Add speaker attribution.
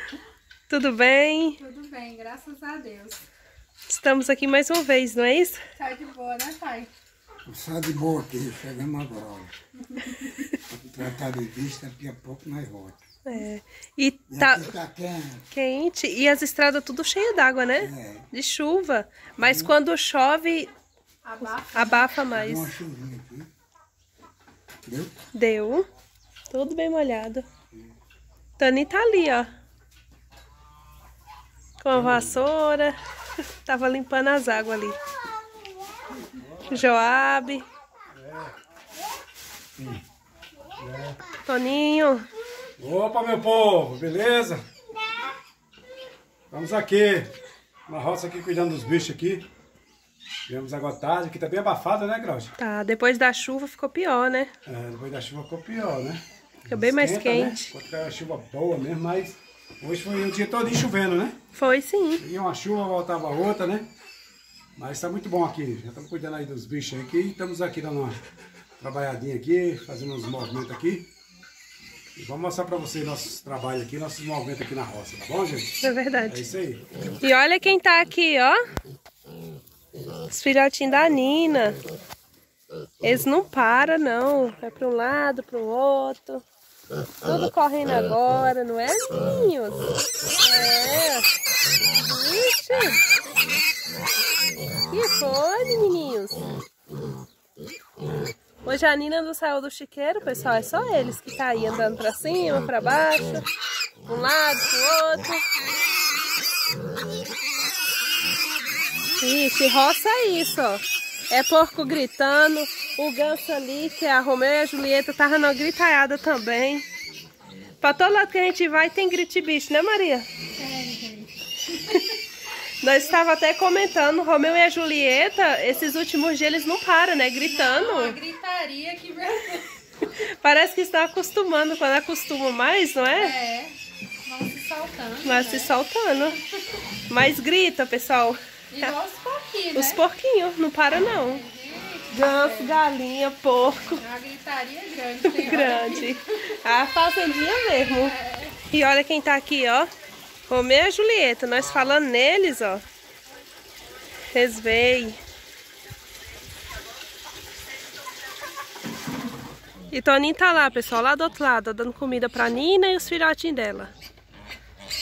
Speaker 1: Tudo bem?
Speaker 2: Tudo bem, graças a Deus.
Speaker 1: Estamos aqui mais uma vez, não é isso?
Speaker 2: Tá de boa, né, pai?
Speaker 3: Está de boa aqui, chegamos agora. Tratar de vista, daqui a pouco nós voltamos.
Speaker 1: É. E
Speaker 3: E
Speaker 1: tá
Speaker 3: está quente.
Speaker 1: quente e as estradas tudo cheias d'água, né?
Speaker 3: É.
Speaker 1: De chuva. Mas quando chove,
Speaker 2: Abafa.
Speaker 1: abafa mais.
Speaker 3: Uma chuvinha aqui. Deu?
Speaker 1: Deu. Tudo bem molhado. Tani tá ali, ó. Com a vassoura. Tava limpando as águas ali. Joabe. Toninho.
Speaker 4: Opa, meu povo, beleza? Vamos aqui, na roça aqui, cuidando dos bichos aqui. Viemos agora tarde, aqui tá bem abafado, né, Cláudio?
Speaker 1: Tá, depois da chuva ficou pior, né?
Speaker 4: É, depois da chuva ficou pior, né?
Speaker 1: Fica bem mais
Speaker 4: Esquenta, né?
Speaker 1: quente.
Speaker 4: Enquanto que era chuva boa mesmo, mas hoje foi o dia todo chovendo, né?
Speaker 1: Foi sim.
Speaker 4: Ia uma chuva, voltava outra, né? Mas tá muito bom aqui, já estamos cuidando aí dos bichos aqui. Estamos aqui dando uma trabalhadinha aqui, fazendo uns movimentos aqui. E vamos mostrar pra vocês nossos trabalhos aqui, nossos movimentos aqui na roça, tá bom, gente?
Speaker 1: É
Speaker 4: É
Speaker 1: verdade.
Speaker 4: isso aí.
Speaker 1: E olha quem tá aqui, ó. Os filhotinhos da Nina. Eles não param, não. Vai para um lado, para o outro. Tudo correndo agora, não é, ninhos? É. Ixi. Que foi, menininhos? Hoje a Nina não saiu do chiqueiro, pessoal. É só eles que tá aí andando pra cima, pra baixo. Um lado, pro outro. Ixi, roça isso, ó. É porco gritando. O ganso ali, que é a Romeu e a Julieta, tava na gritaiada também. Pra todo lado que a gente vai tem grito de bicho, né, Maria? Nós estava até comentando, Romeu e a Julieta, esses últimos dias eles não param, né? Gritando.
Speaker 2: Uma gritaria que vergonha.
Speaker 1: Parece que estão acostumando, quando acostuma mais, não é?
Speaker 2: É, vão se saltando.
Speaker 1: Mas
Speaker 2: né?
Speaker 1: se soltando. Mas grita, pessoal.
Speaker 2: Igual os pouquinhos, né?
Speaker 1: Os porquinhos, não para não. Ganso, galinha, porco.
Speaker 2: É uma gritaria grande. tem hora
Speaker 1: Grande. A fazendinha mesmo. E olha quem tá aqui, ó. Romeu e Julieta. Nós falando neles, ó. Eles veem. E Toninho tá lá, pessoal, lá do outro lado, ó, dando comida pra Nina e os filhotinhos dela.